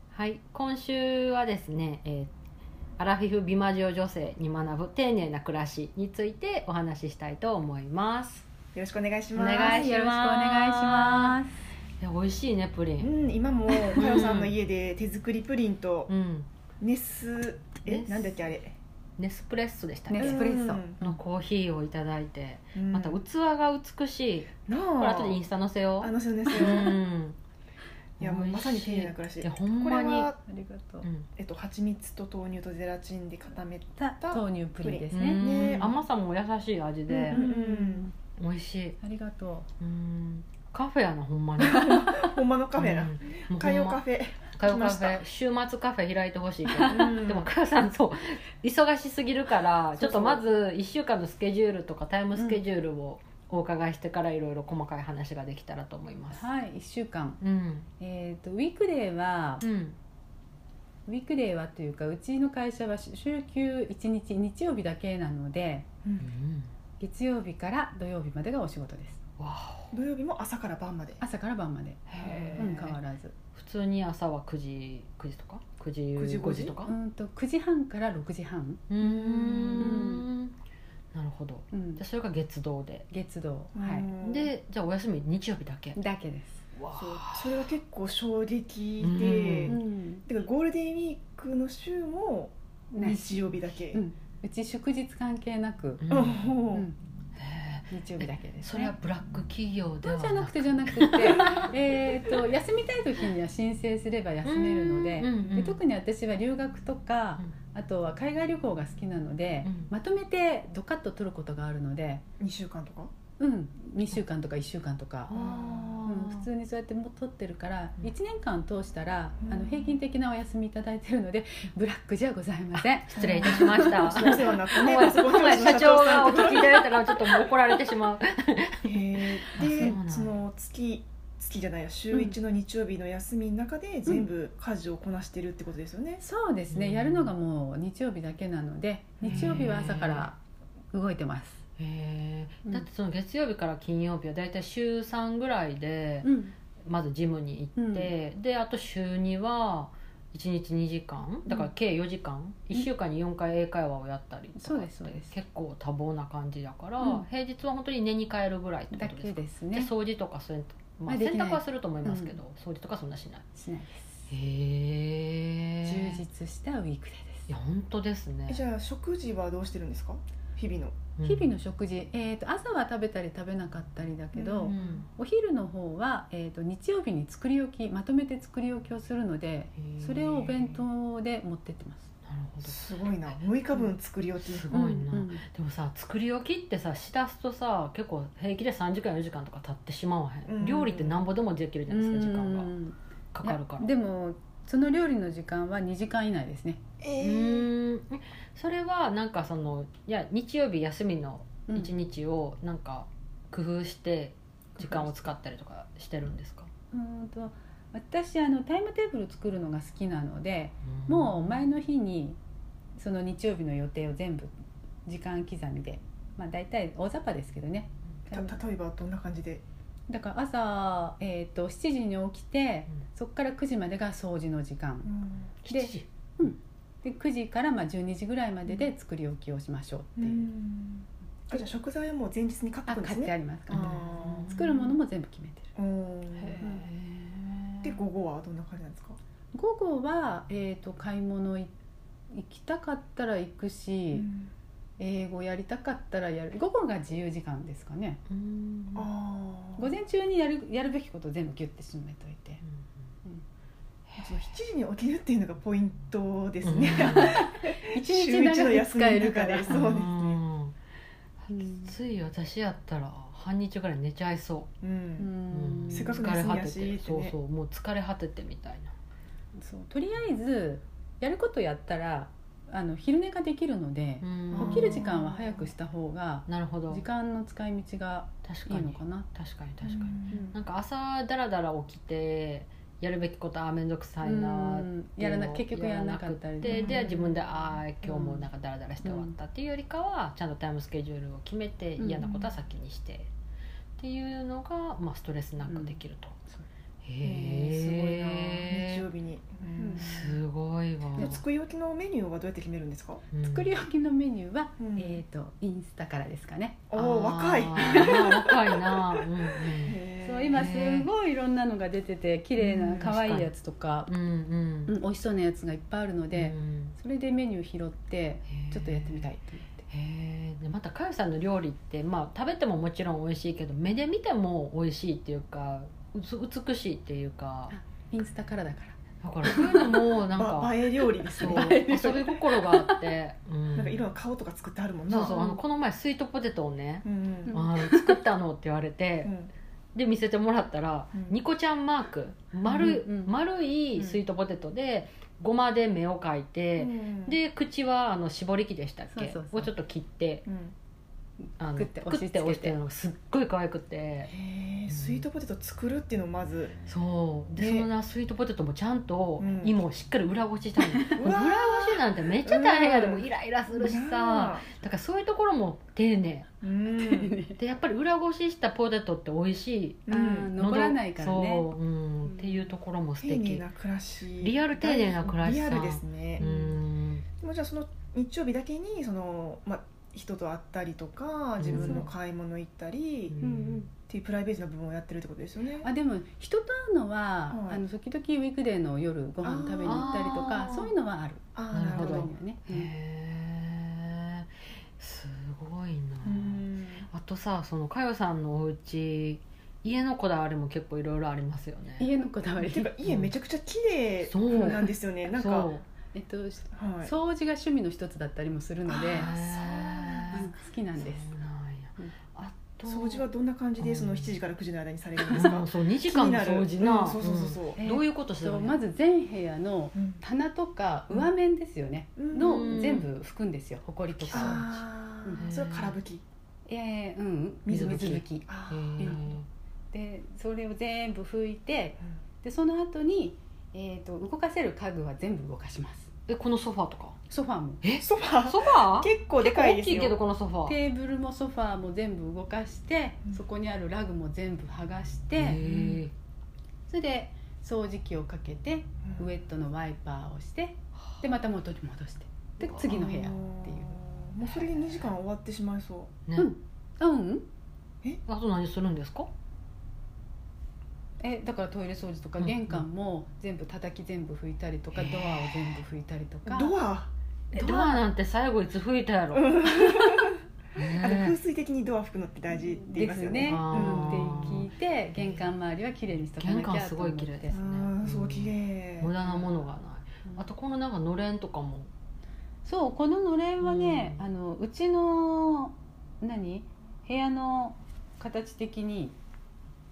はい、今週はですね、えーアラフィフ美魔女女性に学ぶ丁寧な暮らしについてお話ししたいと思いますよろしくお願いしますお願いしますよろしくお願いしますいや美味しいねプリうンん、今も佳代さんの家で手作りプリンとうんネスえネスなんだっけあれネスプレッソでしたっけネスプレッソうんのコーヒーをいただいてうんまた器が美しいなこれあ後でインスタ載せよあうのそうですうよんいやもう美味しまさに丁寧な暮らしいやほんこれまには、ありがとうう。んえっと、蜂蜜と豆乳とゼラチンで固めた豆乳プリンですうね。んね甘さも優しい味でうんうん美味しいありがとうんカフェやなほんまにほんまのカフェうなんもうほんま海洋カフェ火曜来カましフたェ週末カフェ開いてほしいけどうんでも母さんそう忙しすぎるからそうちそうょっとまず1週間のスケジュールとかタイムスケジュールをお伺いしてからいろいろ細かい話ができたらと思いますう。はい、一週間。うんえっ、とウィークデーはう、んウィークデーはというかうちの会社は週休一日日曜日だけなので、うん月曜日から土曜日までがお仕事です。わ土曜日も朝から晩まで朝から晩まで。おへうーん、変わらず。普通に朝は9時9時とか9時9時5時とうかんと九時半から六時半。うーんなるほどうんじゃあ、それが月堂で月土うはんでじゃあお休み日曜日だけいだけです。わそうあそれが結構衝撃うで、ん。てかゴールデンウィークの週もね日曜日だけ、うん。うち祝日関係なく、うんうんううんん、へ日曜日だけです、ねー。それはブラック企業ではじゃなくてじゃなくて えーと休みたい時には申請すれば休めるので,、うんうんで特に私は留学とか、あとは海外旅行が好きなので、うんまとめてドカッと取ることがあるので、 2週間とかうん、2週間とか1週間とか、あうーん、普通にそうやってもう取ってるからうん1年間通したら、うんあの平均的なお休みいただいてるのでブラックじゃございません。失礼いたしました。 お世話になったねもうパソコン教もう室の社長がおと聞きいただいたらちょっともう怒られてし まう。えあそうなんーでだその月月じゃないや週1の日曜日の休みの中で全部家事をこなしてるってことですよね、そうですね、うんやるのがもう日曜日だけなので日曜日は朝から動いてます。へうーんだってその月曜日から金曜日はだいたい週3ぐらいでうんまずジムに行って、であと週2は1日2時間だから計4時間、1週間に4回英会話をやったりとそかうっでてすそうです結構多忙な感じだから、うん平日は本当に寝に帰るぐらいってこだとですけかですね。で掃除とかそういう、ままあ、あで洗きない濯はすると思いますけど、掃除とかそんなしないしないへです、え充実したウィークデーいでや本当ですねえじゃあ食事はどうしてるんですか日々のす日々の食事、えー、と朝は食べたり食べなかったりだけど、うお昼の方は、えー、と日曜日に作り置きまとめて作り置きをするのでへーそれをお弁当で持ってってます。なるほどすごいな6日分作り置きすごいな、うんでもさ作り置きってさしだすとさ結構平気で3時間4時間とか経ってしまわへん、うん料理ってなんぼでもできるじゃないですか時間がかかるかいやらでもその料理の時間は2時間以内ですね。うえーーんそれはなんかそのいや日曜日休みのうん一日をなんか工夫して時間を使ったりとかしてるんですか、うーんと私あのタイムテーブル作るのが好きなので、もう前の日にその日曜日の予定を全部時間刻みでまあ大体大雑把ですけどねた例えばどんな感じでだから朝、えー、と7時に起きてうんそこから9時までが掃除の時間で7時で9時からまあ12時ぐらいまでで作り置きをしましょうっていう、あじゃあ食材はもう前日に買ってあくんで買すってあねりますかうら、んあ作るものも全部決めてるうんへーで午後はどんな感じなんですか午後は、えー、と買い物い行きたかったら行くし、英語やりたかったらやる午後が自由時間ですかねうんああ午前中にやるやるべきことを全部ギュッてしめといてその7時に起きるっていうのがポイントですね、一日長く使えるから週一の休みの中でそうですね うんつい私やったら半日ぐらい寝ちゃいそ ううんう、んせっかく疲れ果て休みやてしそうそうもう疲れ果ててみたいなそうとりあえずやることやったらあの昼寝ができるので、うん起きる時間は早くした方がなるほど時間の使い道が確いかいのにかな確かに確かに、うんなんか朝だらだら起きてやるべきことあーめんどくさいなーってうんやらな結局やらなかったりでねで自分でああ今日もなんかダラダラして終わったっていうよりかはちゃんとタイムスケジュールを決めてうん嫌なことは先にしてっっていうのが、まあ、ストレスなくできると、そうへすえごいな日曜日に、うんすごいわじゃあ作り置きのメニューはどうやって決めるんですかうん作り置きのメニューは、うんえっ、とインスタからですかね。おお 若いあー若い な、うんうんへーそう今すごいいろんなのが出てて綺麗うなん可愛いやつとか、うんううんん、美味しそうなやつがいっぱいあるので、うんそれでメニュー拾ってへーちょっとやってみたいと思って。へえまたかよさんの料理って、まあ、食べてももちろん美味しいけど目で見ても美味しいっていうかうつ美しいっていうかインスタからだかだからそういうのもなんば か映え料理ですそねうな遊び心があって、うんんかいろんな顔とか作ってあるもんなそうそうあのこの前スイートポテトをねう、んうんあの作ったのって言われて、うんで見せてもらったら、うんニコちゃんマーク丸,、うんうん丸いスイートポテトで、ごまで目を描いて、で口はあの絞り器でしたっけそうそうそうをちょっと切ってうんあのグッてグ押しッ付てけて押してるのがすっごい可愛くてへえスイートポテト作るっていうのをまずそうで、ねそんなスイートポテトもちゃんとうん芋をしっかり裏ごししたの、うわ 裏ごしなんてめっちゃ大変やでうんもうイライラするしさなあだからそういうところも丁寧うんら。 でやっぱり裏ごししたポテトって美味しいうんあーのど残らないからね。そう、うんっていうところも素丁寧敵な暮らしリアル丁寧な暮らしリさアルですね、うんでもじゃあその日曜日だけにその、まあ、人と会ったったりとか自分の買い物行ったり、うんっうんうんていうプライベートな部分をやってるってことですよね。あでも人と会うのは、はいあの時々ウィークデーの夜ご飯食べに行ったりとあかーそういうのはあるあーなるほどたまにはね、うんへえすごいな、うんあとさそのかよさんのお家家のこだわりも結構いろいろありますよね家のこだ わりていうか家めちゃくちゃ綺麗そうなんですよね。なんか、そはうえっと、い、掃除が趣味の一つだったりもするので、あーへーうん好きなんですそうなんやうんあと掃除はどんな感じうでんその7時から9時の間にされるんですうんか。そう2時気間にのなる掃除な、うんそうそうそうそう。うんどういうことしえてっとるまず全部屋のうん棚とか上面ですよね、うんのうん全部拭くんですよほこりとかあーうんそれは空拭き。いやいやうんうん水水拭拭ききあへーーでそれを全部拭いてうんでその後にえっと動かせる家具は全部動かしますえこのソファーとかソファーもソファーソファー結構でかいです大きいけどよ。このソファーテーブルもソファーも全部動かして、うんそこにあるラグも全部剥がしへてーそれで掃除機をかけてうんウエットのワイパーをしてでまた元に戻してでうわ次の部屋っあーていうもうそれで2時間終わってしまいそう。ねうんあうんあと何するんですかえだからトイレ掃除とかうん玄関も全部叩き全部拭いたりとかへードアを全部拭いたりとかドア、えドアなんて最後いつ吹いたやろ、 ねあの風水的にドア拭くのって大事って言いでますすよねね。うん、あってー聞いて玄関周りは綺麗にしとかなき玄ゃ関すとご思っい綺麗でてすねうん、そう綺麗。無駄なものがないうんあとこのなんかのれんとかもそうこののれんはね、うんあのうちの何部屋の形的に